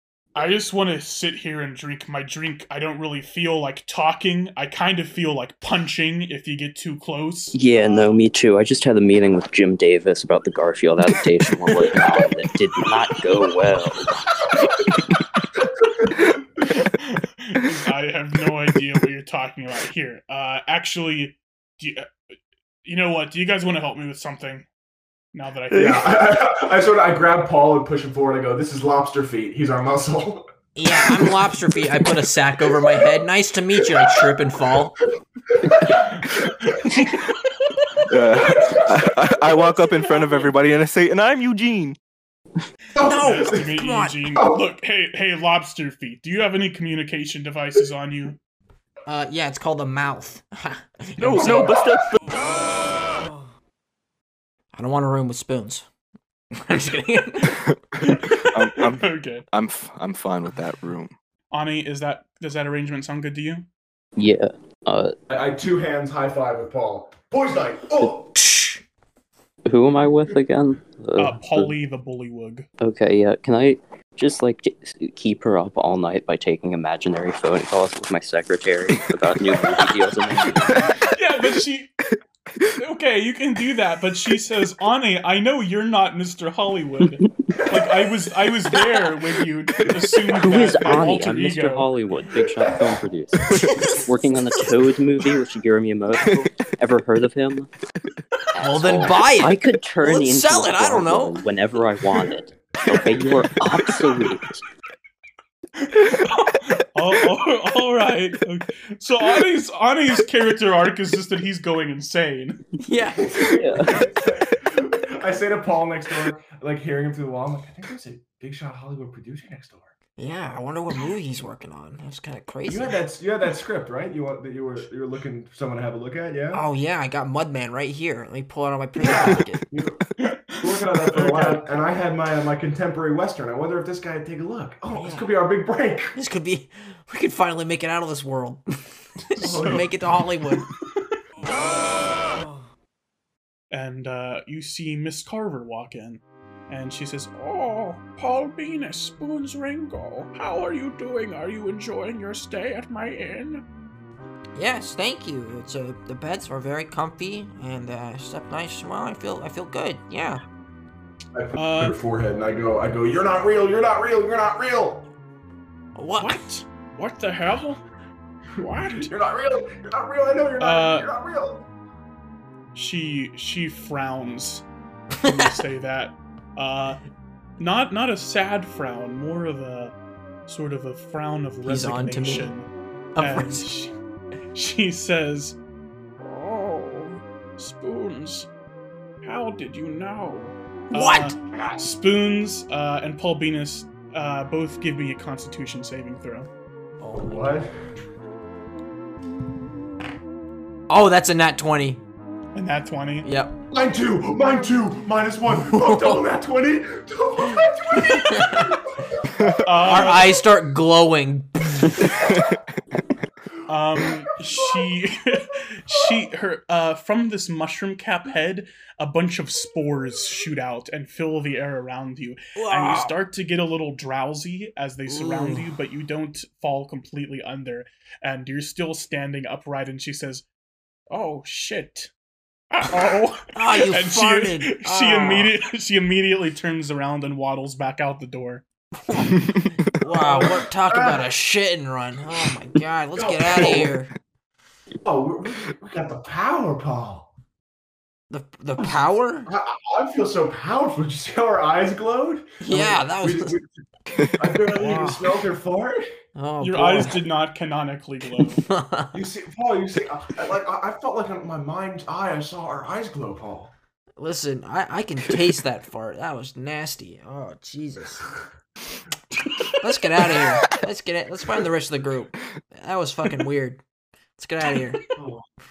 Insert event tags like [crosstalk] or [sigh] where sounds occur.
I just want to sit here and drink my drink. I don't really feel like talking. I kind of feel like punching if you get too [laughs] close. Yeah, no, me too. I just had a meeting with Jim Davis about the Garfield adaptation one way down that did not go well. I have no idea what you're talking about here. Uh, actually, do you, uh, you know what? Do you guys want to help me with something? Now that I Yeah, I, I, I sort of I grab Paul and push him forward. and I go, "This is lobster feet. He's our muscle." Yeah, I'm lobster feet. I put a sack over my head. Nice to meet you. I trip and fall. Uh, [laughs] I, I- I walk up in front of everybody and I say, and I'm Eugene. [laughs] No, nice to Oh, meet come you, on. Eugene. Oh. Look, hey, hey, lobster feet. Do you have any communication devices [laughs] on you? Uh, yeah, it's called a mouth. [laughs] I No, no, but that's don't want a room with spoons. [laughs] I'm just kidding. [laughs] I'm, Um, I'm, [laughs] okay. I'm, f- I'm fine with that room. Ani, is that does that arrangement sound good to you? Yeah. Uh, I, I two hands high five with Paul. Boys night. Oh, who am I with again? The- Um, Uh, Polly the Bullywug. [laughs] the- okay, yeah. Can I just like j- keep her up all night by taking imaginary phone calls with my secretary about new movie deals? And [laughs] yeah, but she. Okay, you can do that, but she says, "Ani, I know you're not Mr. Hollywood. Like I was, I was there when you assumed Who that is my Ani? alter I'm ego- uh, Mr. [laughs] Hollywood, big shot film [laughs] producer, working on the Toad movie with Shigeru Miyamoto. Ever heard of him? well, then Asshole. buy I it. could turn Let's into sell a it, I don't know. woman whenever I [laughs] wanted. Okay, you are obsolete. [laughs] Oh, oh, all right. Okay. So Ani's Ani's character arc is just that he's going insane. Yeah. Yeah. I say to Paul next door, like hearing him through the wall. I'm like, I think there's a big shot Hollywood producer next door. Yeah, I wonder what movie he's working on. That's kind of crazy. You had that. You had that script, right? You want that you were you were looking for someone to have a look at. Yeah. Oh yeah, I got Mudman right here. Let me pull it out of my prison pocket. We're working on that for a while, and I had my my contemporary western. I wonder if this guy would take a look. Oh, this could be our big break. This could be. We could finally make it out of this [laughs] world. So- make it to Hollywood. Ah! and uh, you see Miss Carver walk in, and she says, "Oh, Paul Venus, Spoons Ringo, how are you doing? Are you enjoying your stay at my inn?" Yes, thank you. It's uh, the beds are very comfy and uh, slept nice tomorrow. I feel I feel good. Yeah. I put Uh, her forehead and I go, I go, you're not real, you're not real, you're not real, What? What? What the hell? What? you're not real, you're not real. I know you're not, Uh, you're not real. She she frowns [laughs] when you say that. Uh, not not a sad frown, more of a sort of a frown of He's on to me. resignation. and she, she says, Oh, Spoons, how did you know? What? Uh, Spoons uh, and Paul Venus uh, both give me a constitution saving throw. Oh, my- What? oh, that's a nat twenty. And that 20. Yep. Mine two, mine two, minus one. Oh, double that twenty, double that twenty. Our Uh, eyes start glowing. um, she, [laughs] she, her, uh, from this mushroom cap head, a bunch of spores shoot out and fill the air around you. Ah, and you start to get a little drowsy as they surround Ooh. you, but you don't fall completely under, and you're still standing upright. And she says, "Oh shit." Oh, Ah, you [laughs] and she, farted. She Ah. immediately she immediately turns around and waddles back out the door. Wow, [laughs] what talk about a shit and run. Oh my god, let's get out of here. Oh, we- we- we got the power, Paul. The the [laughs] power? I, I- I feel so powerful. Did you see how [laughs] our eyes glowed? Yeah, that We- was we- I [laughs] barely Wow. even smelled her fart. Oh Your boy. eyes did not [laughs] canonically glow. You see, Paul. You see, I, I- like I, I felt like in my mind's eye, I saw our eyes glow, Paul. Listen, I, I can taste that fart. That was nasty. Oh Jesus. Let's get out of here. Let's get it. Let's find the rest of the group. That was fucking weird. Let's get out [laughs] of here. Oh,